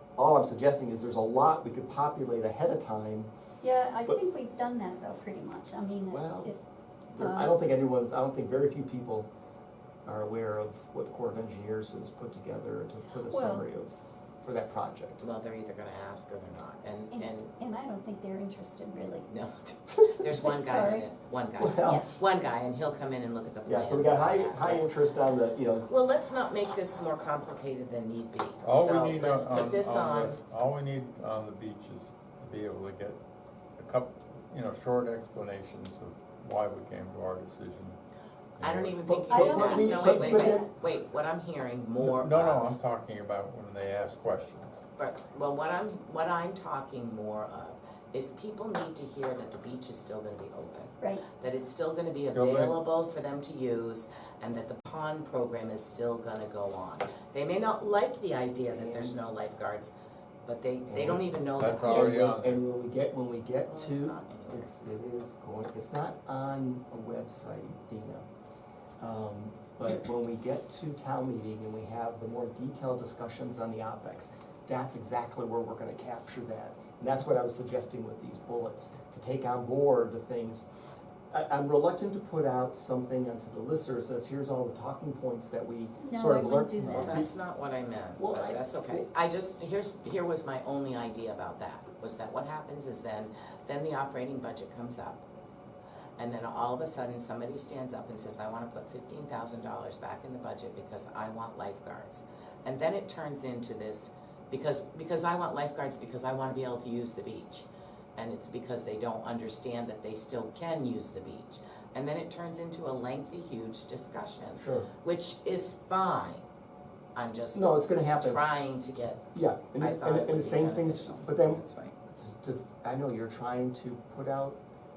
all I'm suggesting is there's a lot we could populate ahead of time. Yeah, I But- think we've done that though, pretty much, I mean, Well- it, There- I don't think anyone's, I don't think very few people are aware of what the Corps of Engineers has put together to put a Well- summary of, for that project. Well, they're either gonna ask or they're not, and, Mm-hmm. and, and, and I don't think they're interested really. no, there's one guy that Sorry. is, one guy, Well, Yes. one guy, and he'll come in and look at the yeah, plans. so we got high, and high that. interest on the, you know, Well, let's not make this more complicated than need be, All so we need uh, um, let's on, put on, this on on, the- all we need on the beach is to be able to get a couple, you know, short explanations of why we came to our decision. I don't And- even think, I wait, don't no, think- no, wait, wait, but- wait, wait, what I'm hearing more No, no, of- I'm talking about when they ask questions. But, well, what I'm, what I'm talking more of is people need to hear that the beach is still gonna be open, Right, that it's still gonna be Go back. available for them to use, and that the pond program is still gonna go on. They may not like the idea that there's no lifeguards, but they, they don't even know that. Mm-hmm. That's already there's- on there. and when we get, when we get Well, it's to not anywhere. It's, it is going, it's not on a website, Dina. Um, But when we get to town meeting and we have the more detailed discussions on the OpEx, that's exactly where we're gonna capture that. And that's what I was suggesting with these bullets, to take on board the things. I, I'm reluctant to put out something onto the listserv that says, here's all the talking points that we No, sort I of learned. wouldn't do Well, that. that's not what I meant, Well, but I- that's okay. well- I just, here's, here was my only idea about that, was that what happens is then, then the operating budget comes up. And then all of a sudden, somebody stands up and says, I wanna put fifteen thousand dollars back in the budget because I want lifeguards. And then it turns into this, because, because I want lifeguards, because I wanna be able to use the beach. And it's because they don't understand that they still can use the beach. And then it turns into a lengthy, huge discussion Sure. which is fine. I'm just No, it's gonna happen, trying to get, yeah, and, I thought it and, and would the be same things, beneficial. but then That's fine. to, I know you're trying to put out